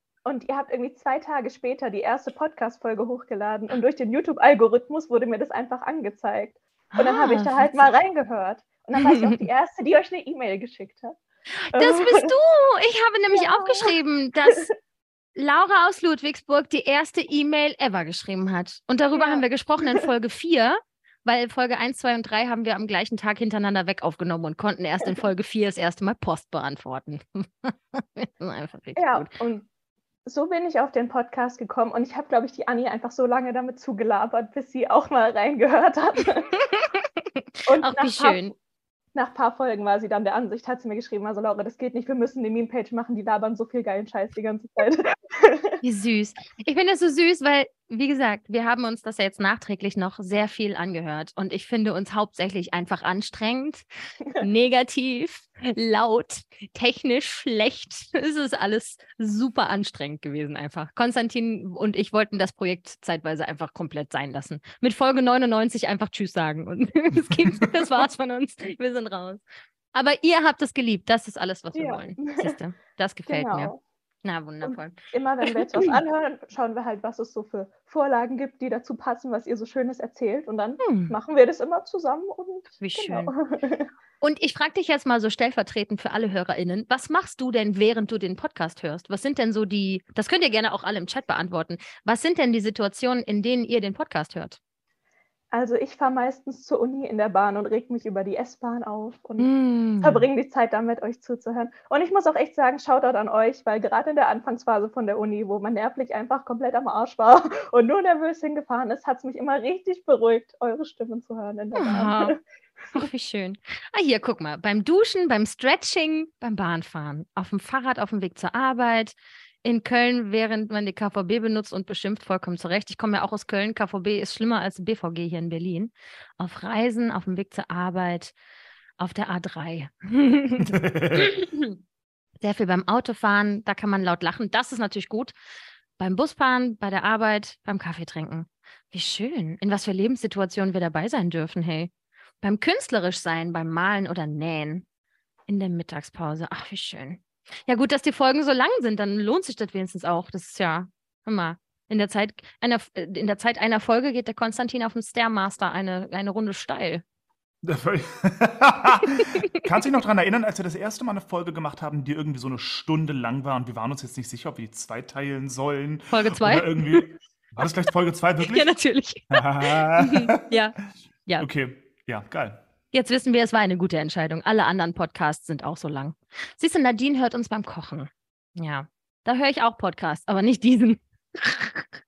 und ihr habt irgendwie zwei Tage später die erste Podcast-Folge hochgeladen und durch den YouTube-Algorithmus wurde mir das einfach angezeigt. Und dann habe ich Ah, da halt mal reingehört. Und dann war ich auch die Erste, die euch eine E-Mail geschickt hat. Das bist du. Ich habe nämlich Ja. aufgeschrieben, dass Laura aus Ludwigsburg die erste E-Mail ever geschrieben hat. Und darüber Ja. haben wir gesprochen in Folge 4, weil Folge 1, 2 und 3 haben wir am gleichen Tag hintereinander weg aufgenommen und konnten erst in Folge 4 das erste Mal Post beantworten. Ja, gut. und so bin ich auf den Podcast gekommen und ich habe, glaube ich, die Anni einfach so lange damit zugelabert, bis sie auch mal reingehört hat. und Auch wie schön. Nach ein paar Folgen war sie dann der Ansicht, hat sie mir geschrieben, also Laura, das geht nicht, wir müssen eine Meme-Page machen, die labern so viel geilen Scheiß die ganze Zeit. Wie süß. Ich finde es so süß, weil, wie gesagt, wir haben uns das ja jetzt nachträglich noch sehr viel angehört. Und ich finde uns hauptsächlich einfach anstrengend, negativ, laut, technisch schlecht. Es ist alles super anstrengend gewesen einfach. Konstantin und ich wollten das Projekt zeitweise einfach komplett sein lassen. Mit Folge 99 einfach Tschüss sagen. Und es gibt, das war's von uns. Wir sind raus. Aber ihr habt es geliebt. Das ist alles, was wir Ja. wollen. Siehste, das gefällt mir. Na, wundervoll. Immer wenn wir jetzt was anhören, schauen wir halt, was es so für Vorlagen gibt, die dazu passen, was ihr so Schönes erzählt. Und dann Hm. machen wir das immer zusammen und Wie schön. genau. Und ich frage dich jetzt mal so stellvertretend für alle HörerInnen, was machst du denn, während du den Podcast hörst? Was sind denn so die, das könnt ihr gerne auch alle im Chat beantworten, was sind denn die Situationen, in denen ihr den Podcast hört? Also ich fahre meistens zur Uni in der Bahn und reg mich über die S-Bahn auf und Mm. verbringe die Zeit damit, euch zuzuhören. Und ich muss auch echt sagen, Shoutout an euch, weil gerade in der Anfangsphase von der Uni, wo man nervlich einfach komplett am Arsch war und nur nervös hingefahren ist, hat es mich immer richtig beruhigt, eure Stimmen zu hören in der Aha. Bahn. Ach, wie schön. Ah, hier, guck mal, beim Duschen, beim Stretching, beim Bahnfahren, auf dem Fahrrad, auf dem Weg zur Arbeit, in Köln, während man die KVB benutzt und beschimpft, vollkommen zurecht. Ich komme ja auch aus Köln. KVB ist schlimmer als BVG hier in Berlin. Auf Reisen, auf dem Weg zur Arbeit, auf der A3. Sehr viel beim Autofahren, da kann man laut lachen. Das ist natürlich gut. Beim Busfahren, bei der Arbeit, beim Kaffee trinken. Wie schön. In was für Lebenssituationen wir dabei sein dürfen, hey. Beim künstlerisch sein, beim Malen oder Nähen. In der Mittagspause. Ach, wie schön. Ja, gut, dass die Folgen so lang sind, dann lohnt sich das wenigstens auch. Das ist ja, hör mal, in der Zeit einer, äh, in der Zeit einer Folge geht der Konstantin auf dem Stairmaster eine, eine Runde steil. Kannst du dich noch daran erinnern, als wir das erste Mal eine Folge gemacht haben, die irgendwie so eine Stunde lang war und wir waren uns jetzt nicht sicher, ob wir die zweiteilen sollen? Folge zwei? Oder irgendwie. War das gleich Folge 2 wirklich? Ja, natürlich. ja. Ja. Okay, ja, geil. Jetzt wissen wir, es war eine gute Entscheidung. Alle anderen Podcasts sind auch so lang. Siehst du, Nadine hört uns beim Kochen. Ja, da höre ich auch Podcasts, aber nicht diesen.